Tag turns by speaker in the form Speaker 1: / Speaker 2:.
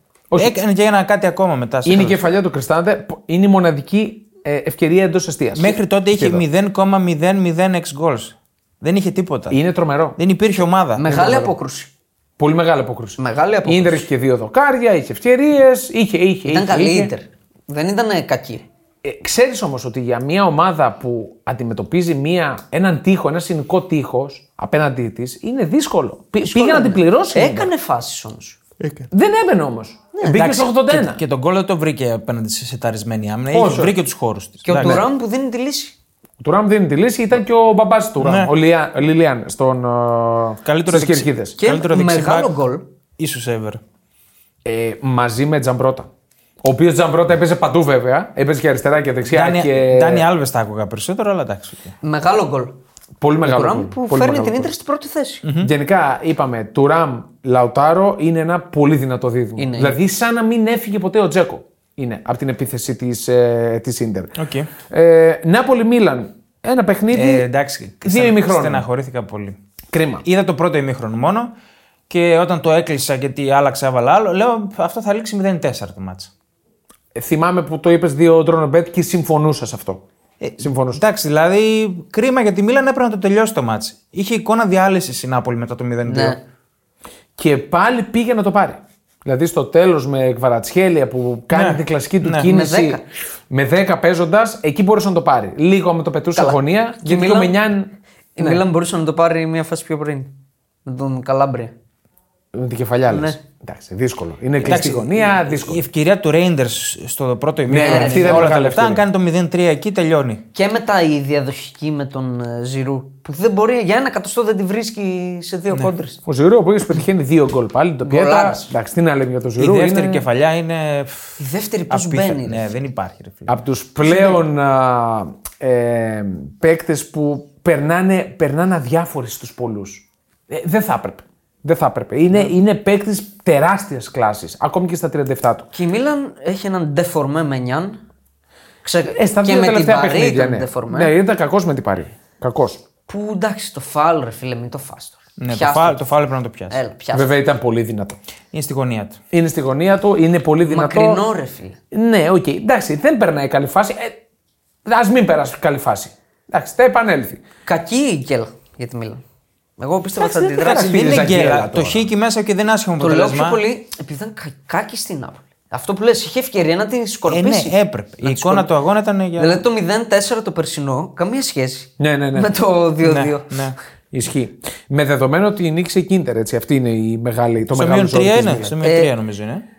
Speaker 1: Όχι.
Speaker 2: Έκανε και ένα κάτι ακόμα μετά. στο
Speaker 1: Είναι η
Speaker 2: τέλος.
Speaker 1: κεφαλιά του Κριστάντε. Είναι η μοναδική ε, ευκαιρία εντό αστεία.
Speaker 2: Μέχρι τότε είχε 0,006 goals. Δεν είχε τίποτα.
Speaker 1: Είναι τρομερό.
Speaker 2: Δεν υπήρχε ομάδα.
Speaker 3: Μεγάλη
Speaker 1: μεγάλο.
Speaker 3: απόκρουση.
Speaker 1: Πολύ μεγάλη απόκρουση.
Speaker 3: Μεγάλη
Speaker 1: Η
Speaker 3: απόκρουση.
Speaker 1: Ιντερ είχε και δύο δοκάρια, είχε ευκαιρίε. Είχε, είχε,
Speaker 3: Ήταν
Speaker 1: είχε,
Speaker 3: καλή
Speaker 1: είχε.
Speaker 3: η Ιντερ. Δεν ήταν ε, κακή.
Speaker 1: Ε, ξέρεις όμως ότι για μια ομάδα που αντιμετωπίζει μια, έναν τείχο, ένα συνικό τείχος απέναντί της, είναι δύσκολο. Πή- πήγε να την πληρώσει. η Inter.
Speaker 3: ναι. Έκανε Ναι, φάσει όμω.
Speaker 1: Δεν έμπαινε όμως. Μπήκε
Speaker 2: Εντάξει,
Speaker 1: στο 81.
Speaker 2: Και, και τον κόλλο το βρήκε απέναντι σε σεταρισμένη άμυνα.
Speaker 1: Πόσο?
Speaker 2: Είχε- Βρήκε του χώρου τη.
Speaker 3: Και ο Τουράμ που δίνει τη λύση.
Speaker 1: Ο Τουράμ δίνει τη λύση, ήταν και ο μπαμπάς του Τουράμ,
Speaker 2: Ναι.
Speaker 1: ο Λια- Λιλιάν, στον, ε,
Speaker 2: Καλύτερο
Speaker 1: στις
Speaker 2: δεξι-
Speaker 1: Κερκίδες.
Speaker 3: Και
Speaker 2: Καλύτερο δεξιμπακ.
Speaker 3: μεγάλο γκολ.
Speaker 2: Ίσως ever.
Speaker 1: Ε, μαζί με Τζαμπρότα. Ο οποίο Τζαμπρότα έπαιζε παντού βέβαια. Έπαιζε και αριστερά και δεξιά.
Speaker 2: Ντάνι,
Speaker 1: και...
Speaker 2: Ντάνι Άλβες τα άκουγα περισσότερο, αλλά εντάξει. οκ.
Speaker 3: Μεγάλο γκολ.
Speaker 1: πολύ μεγάλο.
Speaker 3: Τουράμ
Speaker 1: γκολ.
Speaker 3: που
Speaker 1: Πολύ
Speaker 3: φέρνει
Speaker 1: μεγάλο
Speaker 3: την
Speaker 1: γκολ.
Speaker 3: Ιντερ στην πρώτη θέση.
Speaker 1: Γενικά είπαμε, του Ραμ Λαουτάρο είναι ένα πολύ δυνατό δίδυμο.
Speaker 3: Είναι.
Speaker 1: Δηλαδή, σαν να μην έφυγε ποτέ ο Τζέκο. Είναι από την επίθεση τη ε, της Ίντερ.
Speaker 2: Οκ.
Speaker 1: Ε, Νάπολη Μίλαν. Ένα παιχνίδι.
Speaker 2: Ε, εντάξει.
Speaker 1: Δύο
Speaker 2: στεν-
Speaker 1: ημιχρόνια.
Speaker 2: Στεναχωρήθηκα πολύ.
Speaker 1: Κρίμα.
Speaker 2: Είδα το πρώτο ημίχρονο μόνο και όταν το έκλεισα γιατί άλλαξα, έβαλα άλλο, λέω αυτό θα λήξει 0-4 το μάτσα.
Speaker 1: Ε, Θυμάμαι που το είπε δύο ντρόνομπετ και συμφωνούσα σε αυτό.
Speaker 3: Ε,
Speaker 1: συμφωνούσα.
Speaker 2: Εντάξει, δηλαδή κρίμα γιατί μίλανε έπρεπε να το τελειώσει το μάτς. Είχε εικόνα διάλυση η Νάπολη μετά το 0-2.
Speaker 3: Ναι.
Speaker 1: Και πάλι πήγε να το πάρει. Δηλαδή στο τέλο με Κβαρατσχέλια που κάνει
Speaker 2: Ναι.
Speaker 1: την κλασική του
Speaker 2: Ναι.
Speaker 1: κίνηση
Speaker 3: Με
Speaker 1: με 10 παίζοντα, εκεί μπορούσε να το πάρει. Λίγο με το πετούσε
Speaker 3: Καλά.
Speaker 1: αγωνία.
Speaker 3: Και
Speaker 1: Γιατί
Speaker 3: Μίλαν-
Speaker 1: το Μενιάν.
Speaker 3: Η Μίλαν μπορούσε να το πάρει μια φάση πιο πριν. Με τον Καλάμπρια.
Speaker 1: Με την κεφαλιά λες.
Speaker 3: Ναι.
Speaker 1: Εντάξει, δύσκολο. Είναι
Speaker 2: Εντάξει,
Speaker 1: κλειστή γωνία, δύσκολο.
Speaker 2: Η ευκαιρία του Rangers στο πρώτο
Speaker 1: Ναι,
Speaker 2: ημίχρονο
Speaker 1: αυτή
Speaker 2: ναι,
Speaker 1: ήταν
Speaker 2: όλα τα
Speaker 1: μεγάλη
Speaker 2: λεφτά. Αν
Speaker 1: ευκαιρία.
Speaker 2: κάνει το 0-3 εκεί, τελειώνει.
Speaker 3: Και μετά η διαδοχική με τον ε, Ζηρού. Που δεν μπορεί, για ένα εκατοστό δεν τη βρίσκει σε δύο ναι. κόντρε.
Speaker 1: Ο Ζηρού, ο οποίο πετυχαίνει δύο γκολ πάλι, τον Πιέτα.
Speaker 3: Γκολάρας.
Speaker 1: Εντάξει, τι να λέμε για τον
Speaker 2: Η
Speaker 1: Ζηρού.
Speaker 2: δεύτερη
Speaker 1: είναι
Speaker 2: κεφαλιά είναι.
Speaker 3: Η δεύτερη πώ
Speaker 2: απίθανη.
Speaker 3: μπαίνει. ρε.
Speaker 2: Ναι, δεν υπάρχει. Ρε, φίλε.
Speaker 1: από του πλέον α, ε, παίκτε που περνάνε, περνάνε αδιάφοροι στου πολλού. Ε, δεν θα έπρεπε. Δεν θα έπρεπε. Είναι,
Speaker 3: Ναι.
Speaker 1: είναι παίκτη τεράστια κλάση, ακόμη και στα 37 του.
Speaker 3: Και η Μίλαν έχει έναν ντεφορμέ με νιάν. Ξε...
Speaker 1: Ε, στα
Speaker 3: και
Speaker 1: δύο
Speaker 3: με την
Speaker 1: τελευταία
Speaker 3: Παρή
Speaker 1: παιχνίδια.
Speaker 3: ήταν
Speaker 1: Ναι.
Speaker 3: ντεφορμέ.
Speaker 1: ναι, ήταν κακό με την Παρή. Κακό.
Speaker 3: Που εντάξει, το φάουλ, ρε φίλε, μην το φάστο.
Speaker 2: Ναι, το, φάουλ, το φάουλ πρέπει να το πιάσει.
Speaker 3: Έλα, πιάστο.
Speaker 1: Βέβαια ήταν πολύ δυνατό.
Speaker 2: Είναι στη γωνία του.
Speaker 1: Είναι στη γωνία του, είναι πολύ δυνατό.
Speaker 3: Μακρινό, ρε φίλε.
Speaker 1: Ναι, οκ. Εντάξει, δεν περνάει καλή φάση. Ε, Α μην περάσει καλή φάση. Εντάξει, θα επανέλθει.
Speaker 3: Κακή η γκέλα για τη Μίλαν. Εγώ πίστευα ότι θα
Speaker 2: Εντάξει,
Speaker 3: αντιδράσει.
Speaker 1: εντάξει,
Speaker 2: δεν είναι
Speaker 1: πήρε
Speaker 2: γκέλα.
Speaker 1: Ζαγκέλα
Speaker 2: Το
Speaker 1: τώρα.
Speaker 2: χ εκεί μέσα και δεν είναι άσχημο
Speaker 3: Το λέω
Speaker 2: αποτέλεσμα.
Speaker 3: πιο πολύ επειδή ήταν κα- κακή στην Νάπολη. Αυτό που λες, είχε ευκαιρία να την
Speaker 2: Ε, ναι,
Speaker 3: σκορπίσει.
Speaker 2: έπρεπε. Η
Speaker 3: Να τη
Speaker 2: εικόνα
Speaker 3: σκορπίσει.
Speaker 2: του αγώνα ήταν για.
Speaker 3: Δηλαδή το 0-4 το περσινό, καμία σχέση.
Speaker 1: Ναι, ναι, ναι.
Speaker 3: Με το 2-2.
Speaker 2: Ναι, ναι.
Speaker 1: Ισχύει. Με δεδομένο ότι νίκησε η Κίντερ, έτσι. Αυτή είναι η μεγάλη, το
Speaker 2: Στο
Speaker 1: μεγάλο
Speaker 2: μείον 3
Speaker 1: ζόρι της
Speaker 2: είναι.
Speaker 1: Μίλαν.
Speaker 2: Στο μείον
Speaker 3: Ε,
Speaker 2: 3 νομίζω είναι.